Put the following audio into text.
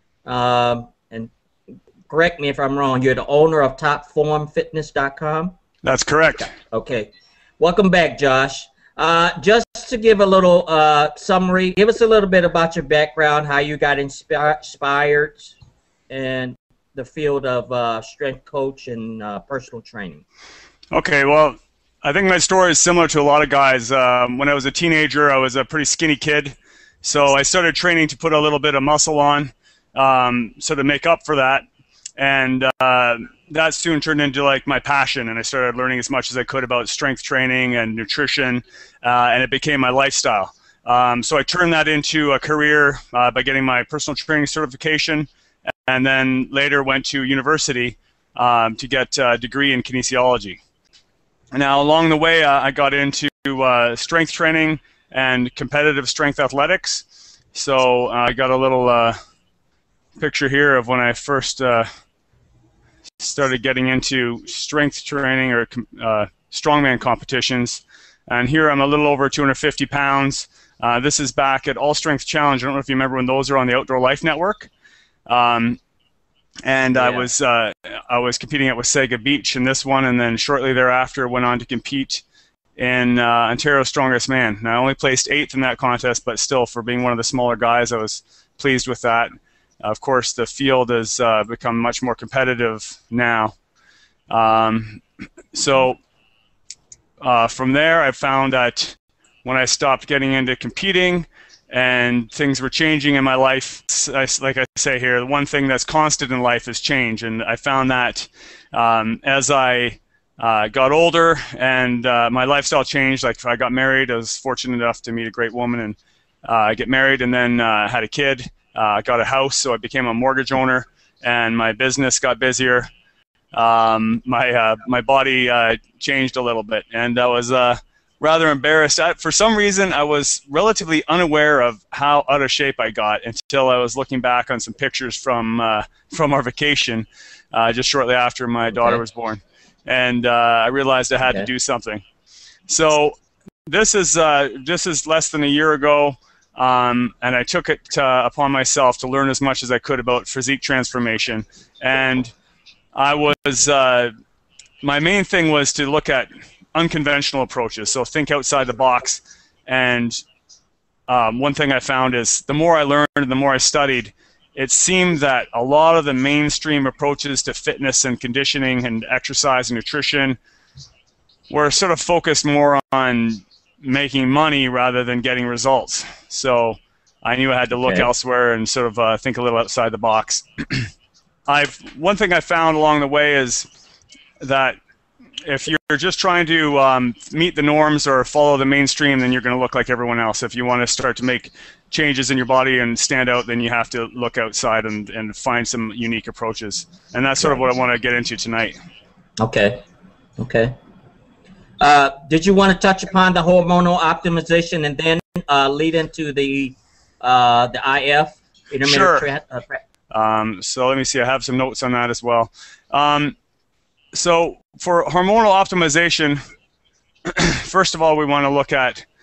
Um, and correct me if I'm wrong, you're the owner of TopFormFitness.com? That's correct. Okay. Welcome back, Josh. Uh, just to give a little uh, summary, give us a little bit about your background, how you got inspired in the field of uh, strength coach and uh, personal training. Okay, well, I think my story is similar to a lot of guys. Um, when I was a teenager, I was a pretty skinny kid, so I started training to put a little bit of muscle on, um, so to make up for that, and uh, that soon turned into like my passion, and I started learning as much as I could about strength training and nutrition, uh, and it became my lifestyle. Um, so I turned that into a career uh, by getting my personal training certification, and then later went to university um, to get a degree in kinesiology. Now, along the way, uh, I got into uh, strength training and competitive strength athletics. So uh, I got a little uh, picture here of when I first uh, started getting into strength training or uh, strongman competitions. And here I'm a little over 250 pounds. This is back at All Strength Challenge. I don't know if you remember when those are on the Outdoor Life Network. Um, and yeah. I was uh, I was competing at Wasaga Beach in this one, and then shortly thereafter went on to compete in uh, Ontario Strongest Man. And I only placed eighth in that contest, but still, for being one of the smaller guys, I was pleased with that. Of course, the field has uh, become much more competitive now. Um, so uh, from there, I found that when I stopped getting into competing and things were changing in my life, I, like I say here, the one thing that's constant in life is change. And I found that um, as I uh, got older and uh, my lifestyle changed, like I got married, I was fortunate enough to meet a great woman and uh, get married and then uh, had a kid. I uh, got a house, so I became a mortgage owner, and my business got busier. Um, my uh, my body changed a little bit, and that was uh, rather embarrassed. I, for some reason, I was relatively unaware of how out of shape I got until I was looking back on some pictures from uh, from our vacation uh, just shortly after my daughter okay. was born, and I realized I had okay. to do something. So this is this is less than a year ago. Um, and I took it uh, upon myself to learn as much as I could about physique transformation. And I was, uh, my main thing was to look at unconventional approaches, so think outside the box. And um, one thing I found is the more I learned and the more I studied, it seemed that a lot of the mainstream approaches to fitness and conditioning and exercise and nutrition were sort of focused more on making money rather than getting results. So I knew I had to look okay. elsewhere and sort of uh, think a little outside the box. I've one thing I found along the way is that if you're just trying to um, meet the norms or follow the mainstream, then you're going to look like everyone else. If you want to start to make changes in your body and stand out, then you have to look outside and, and find some unique approaches. And that's sort of what I want to get into tonight. Okay. Okay. Uh, did you want to touch upon the hormonal optimization and then uh, lead into the uh, the IF? Sure. Uh, um, so let me see. I have some notes on that as well. Um, so for hormonal optimization, first of all, we want to look at